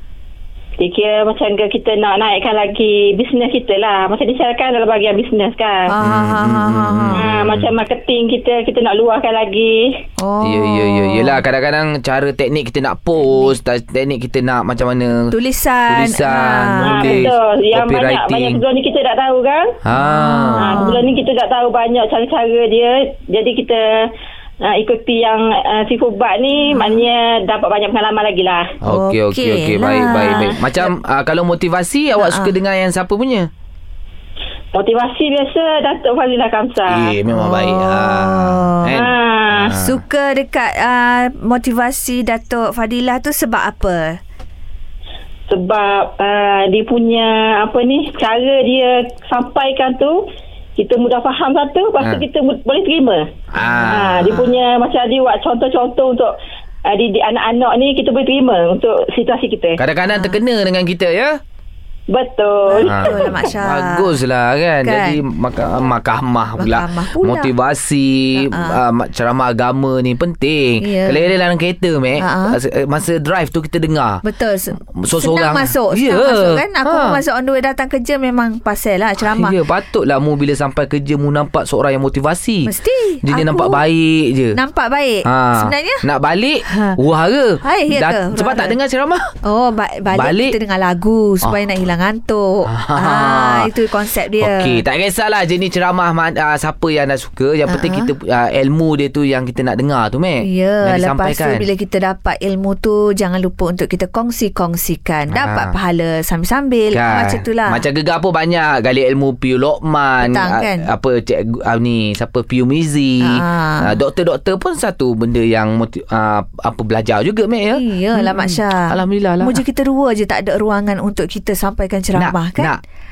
Dia kira macam ke kita nak naikkan lagi bisnes kita lah. Macam dicarakan dalam bahagian bisnes kan. Ah, ha, ah, ah, Ah, macam marketing kita, kita nak luahkan lagi. Oh. Ya, ya, ya. Yelah, kadang-kadang cara teknik kita nak post, teknik, teknik kita nak macam mana. Tulisan. Tulisan, Ah, menulis, betul. Yang banyak, banyak copywriting. sebelum ni kita tak tahu kan. Ah. Ha, sebelum ni kita tak tahu banyak cara-cara dia. Jadi kita uh, ikuti yang uh, si Fubat ni maknanya dapat banyak pengalaman lagi lah. Okey okey lah. okey baik baik baik. Macam uh, kalau motivasi Ah. awak suka dengar yang siapa punya? Motivasi biasa Datuk Fazila Kamsa. Eh memang baik. Ha. Kan? Ah. Oh. Suka dekat uh, motivasi Datuk Fadilah tu sebab apa? Sebab uh, dia punya apa ni, cara dia sampaikan tu kita mudah faham satu, lepas tu Ah. kita mu- boleh terima. Ah. Ah. dia punya macam dia buat contoh-contoh untuk uh, di, di anak-anak ni kita boleh terima untuk situasi kita. Kadang-kadang terkena dengan kita ya. Ah. Betul. Ah. Betul lah Mak Syah. Baguslah kan. Kan? kan? Jadi maka, mahkamah pula. Mahkamah pula. Ah, Motivasi uh-huh. uh, ceramah agama ni penting. Ya. Kalau ada dalam kereta mek Ha-ha. uh-huh. masa drive tu kita dengar. Betul. Se- Senang Seorang-seorang. masuk. Ya. Senang masuk kan. Aku Ha. ha. masuk on the way datang kerja memang pasal lah ceramah. Ya, patutlah mu bila sampai kerja mu nampak seorang yang motivasi. Mesti. Dia ni Aku nampak baik je. Nampak baik. Ha. Sebenarnya. Ha. Nak balik Wahara Hai, ya ke? Sebab tak dengar ceramah Oh, ba- balik, Balik. Ah. balik kita dengar lagu supaya nak hilang ngantuk. Ah, itu konsep dia. Okey, tak kisahlah jenis ceramah man, uh, siapa yang anda suka. Yang penting kita uh, ilmu dia tu yang kita nak dengar tu, Mek. Ya, lepas tu Yang disampaikan. bila kita dapat ilmu tu jangan lupa untuk kita kongsi-kongsikan. Dapat Ah. pahala sambil-sambil. ah, Macam lah. itulah. Kan. Macam gegar pun banyak Gali ilmu Piu Lokman Petang, ah, kan? Apa cik, uh, ni Siapa Piu Mizi Ah. ah, Doktor-doktor pun satu benda yang moti- ah, Apa belajar juga Mek ya Iyalah hmm. Mak Syah Alhamdulillah lah Muja kita dua je tak ada ruangan untuk kita sampaikan ceramah Nak, kan nak.